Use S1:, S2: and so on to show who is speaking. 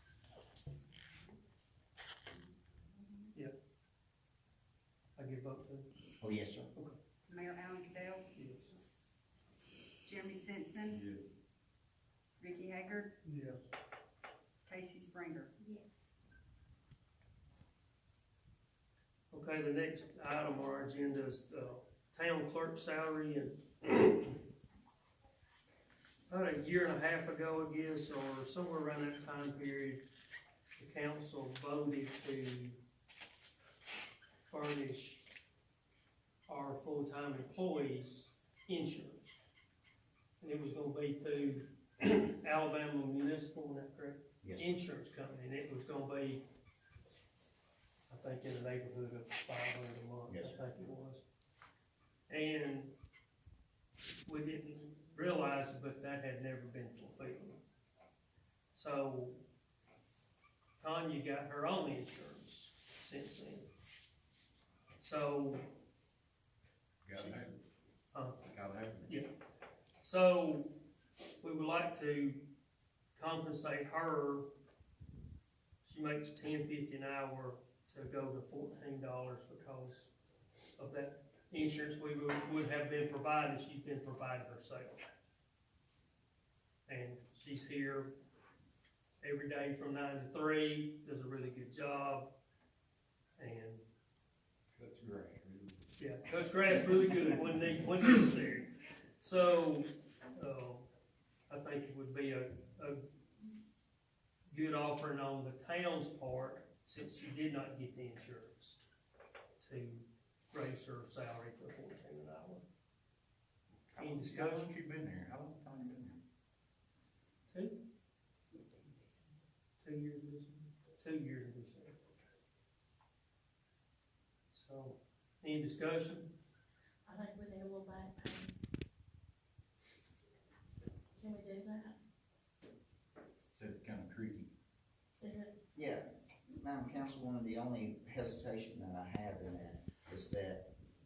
S1: vote too?
S2: Oh, yes, sir.
S3: Mayor Alan Cadell,
S1: Yes.
S3: Jeremy Simpson,
S4: Yes.
S3: Ricky Hager,
S1: Yes.
S3: Casey Springer.
S5: yes,
S1: Okay, the next item on our agenda is, uh, town clerk salary and about a year and a half ago, I guess, or somewhere around that time period, the council voted to furnish our full-time employees insurance. And it was gonna be through Alabama Municipal, is that correct?
S2: Yes, sir.
S1: insurance company, and it was gonna be, I think in the neighborhood of five hundred a month, I
S2: Yes,
S1: think it was. And we didn't realize, but that had never been fulfilled. So Tanya got her own insurance since then. So,
S4: Gotta have it.
S1: uh,
S4: Gotta have it.
S1: So, we would like to compensate her, she makes ten fifty an hour to go to fourteen dollars because of that insurance we would, would have been provided, she's been provided herself. And she's here every day from nine to three, does a really good job, and
S4: Cuts grass, really.
S1: yeah, cuts grass really good when they, when necessary. So, uh, I think it would be a, a good offering on the town's part, since she did not get the insurance, to raise her salary to fourteen an hour.
S4: How long, how long you been there? How long time you been there?
S1: Two years, this two years this year. So, any discussion?
S5: I think we need a little back pay. um, Can we do that?
S4: Said it's kinda tricky.
S5: Is it,
S2: Yeah, Madam Councilwoman, the only hesitation that I have in that is that